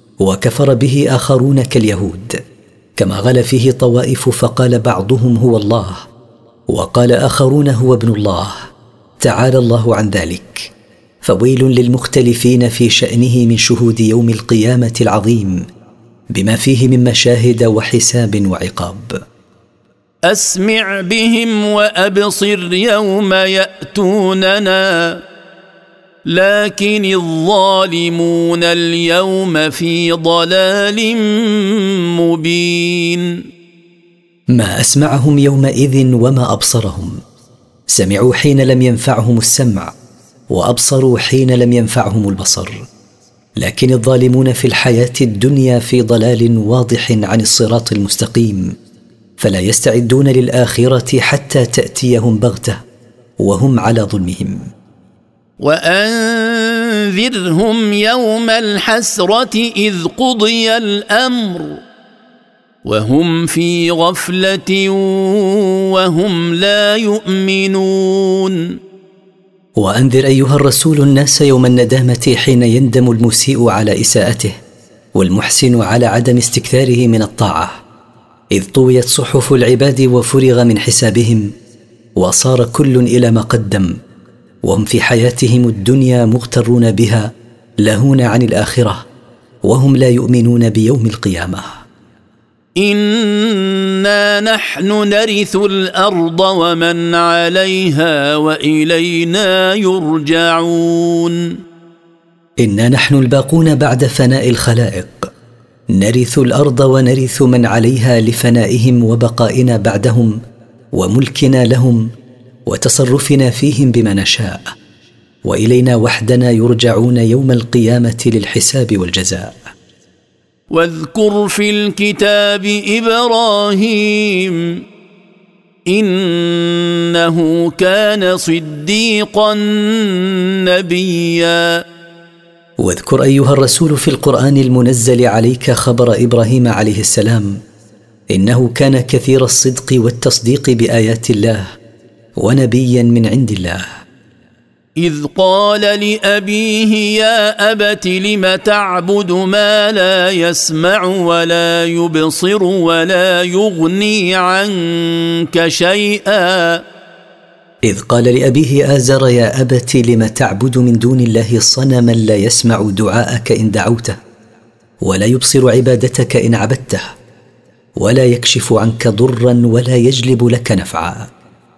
وكفر به آخرون كاليهود. كما غل فيه طوائف فقال بعضهم هو الله وقال آخرون هو ابن الله تعالى الله عن ذلك. فويل للمختلفين في شأنه من شهود يوم القيامة العظيم بما فيه من مشاهد وحساب وعقاب. أسمع بهم وأبصر يوم يأتوننا. لكن الظالمون اليوم في ضلال مبين. ما أسمعهم يومئذ وما أبصرهم. سمعوا حين لم ينفعهم السمع وأبصروا حين لم ينفعهم البصر. لكن الظالمون في الحياة الدنيا في ضلال واضح عن الصراط المستقيم. فلا يستعدون للآخرة حتى تأتيهم بغتة وهم على ظلمهم. وأنذرهم يوم الحسرة إذ قضي الأمر وهم في غفلة وهم لا يؤمنون. وأنذر أيها الرسول الناس يوم الندامة حين يندم المسيء على إساءته والمحسن على عدم استكثاره من الطاعة. إذ طويت صحف العباد وفرغ من حسابهم وصار كل إلى ما قدم وهم في حياتهم الدنيا مغترون بها لاهون عن الآخرة وهم لا يؤمنون بيوم القيامة. إنا نحن نرث الأرض ومن عليها وإلينا يرجعون. إنا نحن الباقون بعد فناء الخلائق نرث الأرض ونرث من عليها لفنائهم وبقائنا بعدهم وملكنا لهم وتصرفنا فيهم بما نشاء. وإلينا وحدنا يرجعون يوم القيامة للحساب والجزاء. واذكر في الكتاب إبراهيم إنه كان صديقا نبيا. واذكر أيها الرسول في القرآن المنزل عليك خبر إبراهيم عليه السلام إنه كان كثير الصدق والتصديق بآيات الله ونبيا من عند الله. إذ قال لأبيه يا أبت لم تعبد ما لا يسمع ولا يبصر ولا يغني عنك شيئا؟ إذ قال لأبيه ازر يا أبت لم تعبد من دون الله صنما لا يسمع دعاءك إن دعوته ولا يبصر عبادتك إن عبدته ولا يكشف عنك ضرا ولا يجلب لك نفعا.